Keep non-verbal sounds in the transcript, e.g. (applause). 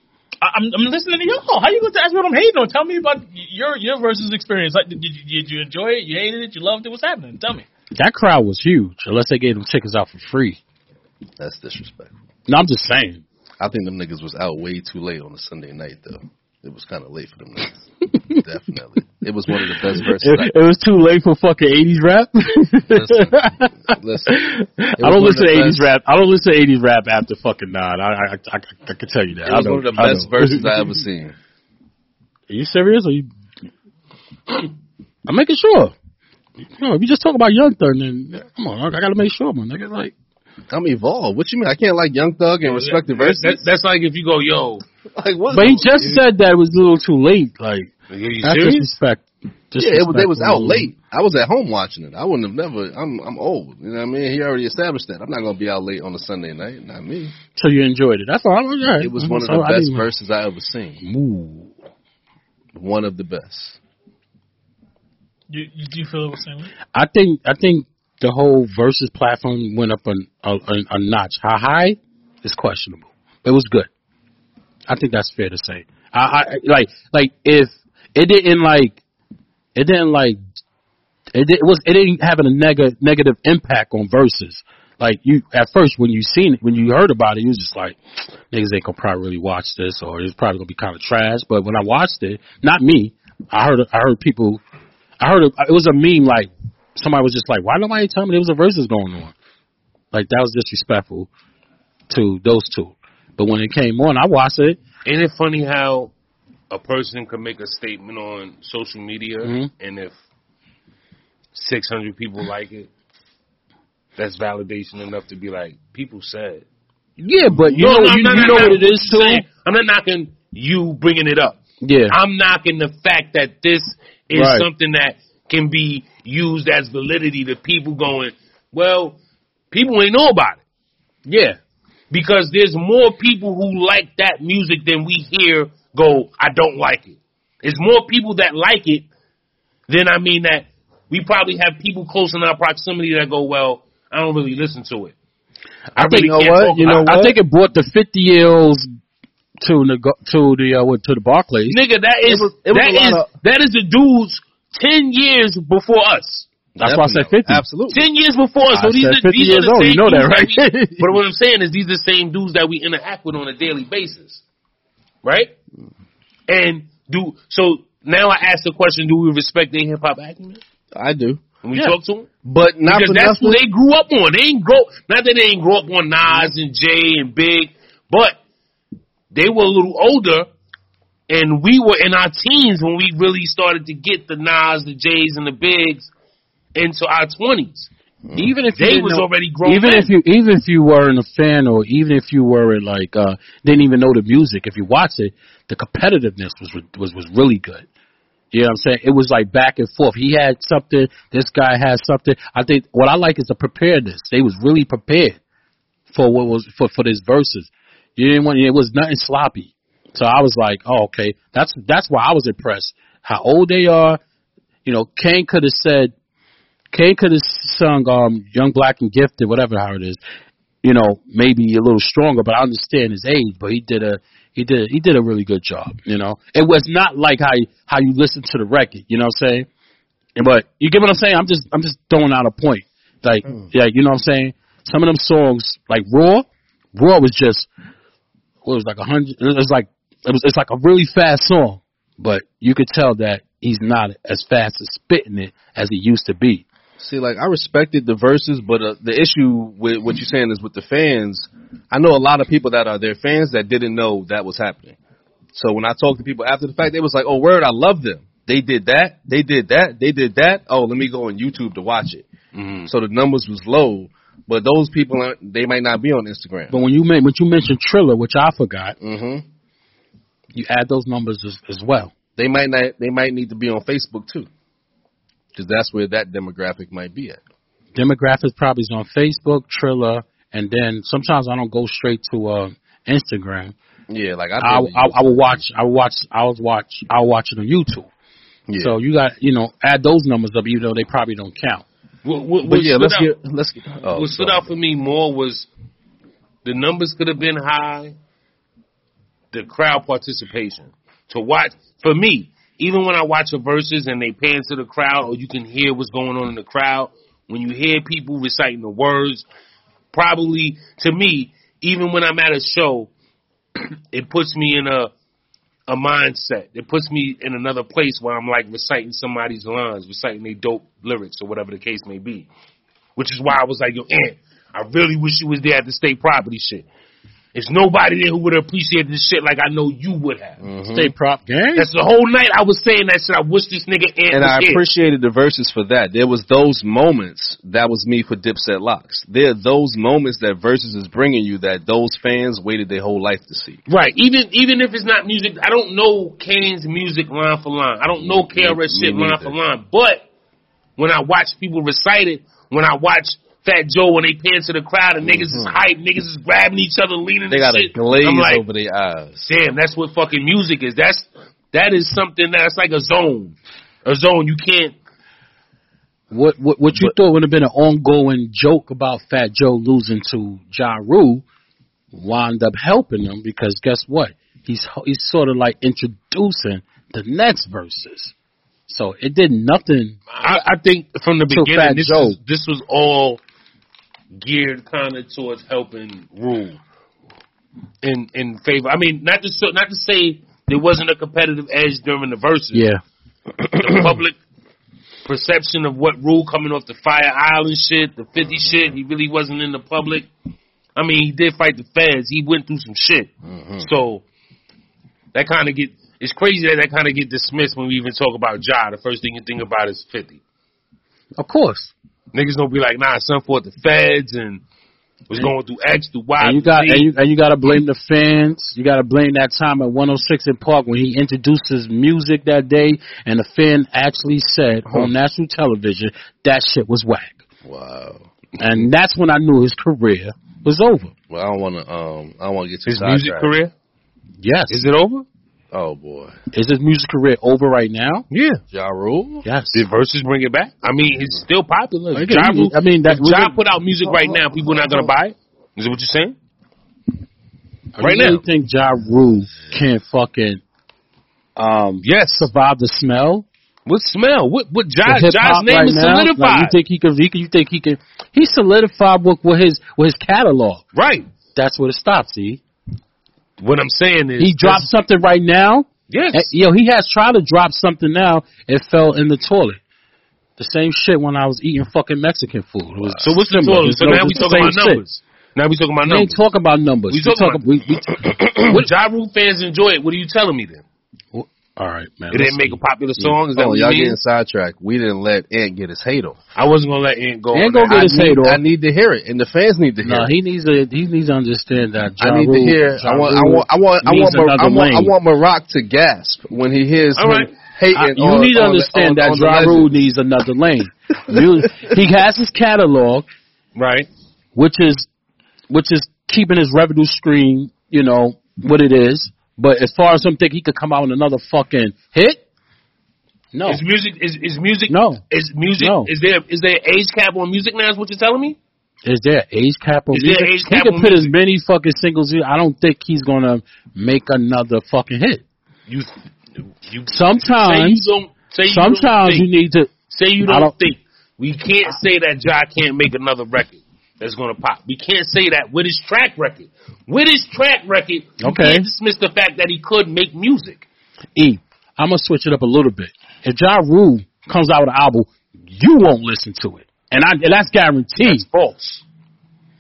I, I'm, I'm listening to y'all. How you going to ask me what I'm hating on? Tell me about your your versus experience. Like, did, did, you, did you enjoy it? You hated it? You loved it? What's happening? Tell me. That crowd was huge, unless they gave them tickets out for free. That's disrespectful. No, I'm just saying. I think them niggas was out way too late on a Sunday night though. It was kind of late for them niggas. (laughs) Definitely. It was one of the (laughs) (laughs) best verses. It, it was too late for fucking eighties rap. (laughs) Listen, listen. It I don't was one of listen to the eighties best- rap. I don't listen to eighties rap after fucking nine. I I, I, I- I can tell you that. It I was know, one of the I best know. verses (laughs) I ever seen. Are you serious? Are you? I'm making sure. No, if you just talk about Young Thug, then come on, I, I gotta make sure, my nigga. Like, (laughs) I'm evolved. What you mean? I can't like Young Thug and respect the verses. That- that's like if you go, yo, like what? but he just said that it was a little too late. Like, are you that's serious? disrespect. Yeah, it was, they was disrespectful. out late. I was at home watching it. I wouldn't have never. I'm I'm old. You know what I mean? He already established that. I'm not gonna be out late on a Sunday night. Not me. So you enjoyed it. That's all. Right. It was one Oh, of the best verses I ever seen. Move. One of the best. You, you do you feel it was same? way? I think I think the whole versus platform went up an, a, a, a notch. How high is questionable. It was good. I think that's fair to say. I, I like like if it didn't like it didn't like it, did, it was it didn't have a neg- negative impact on verses. Like you at first when you seen it when you heard about it you was just like niggas ain't gonna probably really watch this or it's probably gonna be kind of trash. But when I watched it, not me, I heard I heard people, I heard it was a meme like somebody was just like, why nobody tell me there was a versus going on? Like that was disrespectful. to those two. But when it came on, I watched it. Isn't it funny how a person can make a statement on social media Mhm. and if 600 people like it, that's validation enough to be like, people said. Yeah, but you know, you, you know what it is too. Saying, I'm not knocking you bringing it up. Yeah, I'm knocking the fact that this is Right. something that can be used as validity to people going, well, people ain't know about it yeah, because there's more people who like that music than we hear go, I don't like it. There's more people that like it than I mean that we probably have people close in our proximity that go, well, I don't really listen to it. I, think- you really know can't what? talk You about know it. I what? think it brought the fifty year olds to the go- to the uh, what, to the Barclays. Nigga, that It is was- it was that a lot is of- that is the dudes ten years before us. That's why I said Definitely. fifty. Absolutely. Ten years before us. I So these said 50 are these years are the old, same you know that, dudes right? (laughs) we- but what I'm saying is these are the same dudes that we interact with on a daily basis, right? And do so now. I ask the question: Do we respect their hip hop acumen I do. when we Yeah. talk to them? But not Because for that's who nothing. they grew up on. They ain't grow not that they ain't grow up on Nas and Jay and Big, but they were a little older, and we were in our teens when we really started to get the Nas, the Jays, and the Bigs into our twenties. Mm-hmm. Even if They didn't was know- already grown. Even men. if you even if you weren't a fan or even if you were like uh didn't even know the music, if you watched it, the competitiveness was was was really good. You know what I'm saying? It was like back and forth. He had something, this guy had something. I think what I like is the preparedness. They was really prepared for what was for for this verses. You didn't want it was nothing sloppy. So I was like, oh, okay, that's that's why I was impressed. How old they are, you know. Kane could have said, Kane could have sung um, "Young Black and Gifted," whatever how it is. You know, maybe a little stronger, but I understand his age. But he did a he did he did a really good job. You know, it was not like how you, how you listen to the record. You know what I'm saying? And- But you get what I'm saying? I'm just I'm just throwing out a point. Like yeah, you know what I'm saying? Some of them songs like Raw, Raw was just what was it, like a hundred. It was like it was it's like a really fast song, but you could tell that he's not as fast as spitting it as he used to be. See, like I respected the verses, but uh, the issue with what you're saying is with the fans. I know a lot of people that are their fans that didn't know that was happening. So when I talked to people after the fact, they was like, "Oh, word, I love them. They did that. They did that. They did that. Oh, let me go on YouTube to watch it." Mm-hmm. So the numbers was low, but those people aren't- they might not be on Instagram. But when you men- when you mentioned Triller, which I forgot, hmm you add those numbers as, as well. They might not. They might need to be on Facebook too, because that's where that demographic might be at. Demographics probably is on Facebook, Triller, and then sometimes I don't go straight to uh, Instagram. Yeah, like I. I, told you. I I will watch I will watch I will watch I will watch it on YouTube. Yeah. So you got you know add those numbers up, even though they probably don't count. What, what, But what yeah, stood let's out- get let's get. Oh, what stood sorry. out for me more was the numbers could have been high, the crowd participation. To watch for me, even when I watch a verses and they pan to the crowd, or you can hear what's going on in the crowd. When you hear people reciting the words, probably to me, even when I'm at a show, (clears throat) it puts me in a a mindset. It puts me in another place where I'm like reciting somebody's lines, reciting their dope lyrics or whatever the case may be which is why I was like, yo, Ant, I really wish you was there at the state property shit. There's nobody there who would have appreciated this shit like I know you would have. Mm. Mm-hmm. Stay prop gang. That's the whole night I was saying that shit. I wish this nigga Ant and was I here. appreciated the verses for that. There was those moments that was me for Dipset locks. There are those moments that verses is bringing you that those fans waited their whole life to see. Right. Even even if it's not music, I don't know Kane's music line for line. I don't know KRS shit Mm, me line neither. for line. But when I watch people recite it, when I watch Fat Joe when they pan to the crowd and niggas is hype, niggas is grabbing each other, leaning. Mm-hmm. They and got a shit, glaze I'm like, over their eyes. damn, that's what fucking music is. That's that is something that's like a zone, a zone. You can't. What what what you thought would have been an ongoing joke about Fat Joe losing to Ja Rule wound up helping him because guess what? He's he's sort of like introducing the next verses. So it did nothing. I, I think from the So Fat beginning, this Joe. was, this was all geared kind of towards helping rule in in favor. I mean, not to so- not to say there wasn't a competitive edge during the verses. the (clears throat) public perception of what rule coming off the Fire Island shit, the 50 shit, he really wasn't in the public. I mean, he did fight the feds. He went through some shit. Mm-hmm. So that kind of get it's crazy that that kind of get dismissed when we even talk about Ja. The first thing you think about is Fifty. Of course. Niggas gonna be like, nah, son fought the feds and was going through X through Y. And you through got Z. and you, and you got to blame the fans. You got to blame that time at 106 in Park when he introduced his music that day, and the fan actually said on national television that shit was whack. Wow. And that's when I knew his career was over. Well, I don't want to. Um, I don't want to get too his music sidetracked. career. Yes, Is it over? Oh boy, is his music career over right now? Yeah. Ja Rule. Yes. Did verses bring it back? I mean, it's still popular. Again, Ja Rule- I mean, that if Ja put out music Oh, right now, people not gonna buy it. Is that what you're saying? I right really now. think Ja Rule can fucking um Yes. survive the smell. What smell? What what The Ja, hip Ja's hop name right is now, solidified. Like, you think he can? He, can- you think he can? He solidified with, with his with his catalog. right. That's where it stops. See, What I'm saying is he dropped something right now. Yes. Eh, Yo, he has tried to drop something now. It fell in the toilet. The same shit when I was eating fucking Mexican food. It was so what's the similar. total? It's So no- now we it's the talking about same shit. numbers. Now we talking about We ain't numbers. talking about numbers. We We talking talk about- about. We, we, (clears throat) What Ja Rule fans enjoy it? What are you telling me then? all right, man. It let's didn't make see. a popular song. Is that Oh, what you y'all mean? getting sidetracked. We didn't let Ant get his hate on. I wasn't gonna let Ant go. Ant on I gonna get that. his need- hate on. I need to hear it, and the fans need to hear. No, it. he needs to. He needs to understand that. Ja I need to Rule- hear. I Ja want. I Rule want. I want. I want. needs Mar- another I want. I lane. want Maroc to gasp when he hears All him right. hating. I- you on- need to on the- understand on- that on the Ja legend. Rule needs another lane. You, he has his catalog, Right. which is which is keeping his revenue stream, you know, what it is. But as far as him think he could come out with another fucking hit, no. Is music is, is music No. is music No. is there is there an age cap on music now is what you're telling me? Is there an age cap on Is there music? an age he cap can on put as many fucking singles in. I don't think he's gonna make another fucking hit. You you say you Sometimes, don't say you don't sometimes think, you need to. say you I don't, don't- think. We can't say that Ja can't make another record that's gonna pop. We can't say that with his track record. With his track record, you Okay. can't dismiss the fact that he could make music. E, I'm gonna switch it up a little bit. If Ja Rule comes out with an album, you won't listen to it, and I and that's guaranteed. That's false.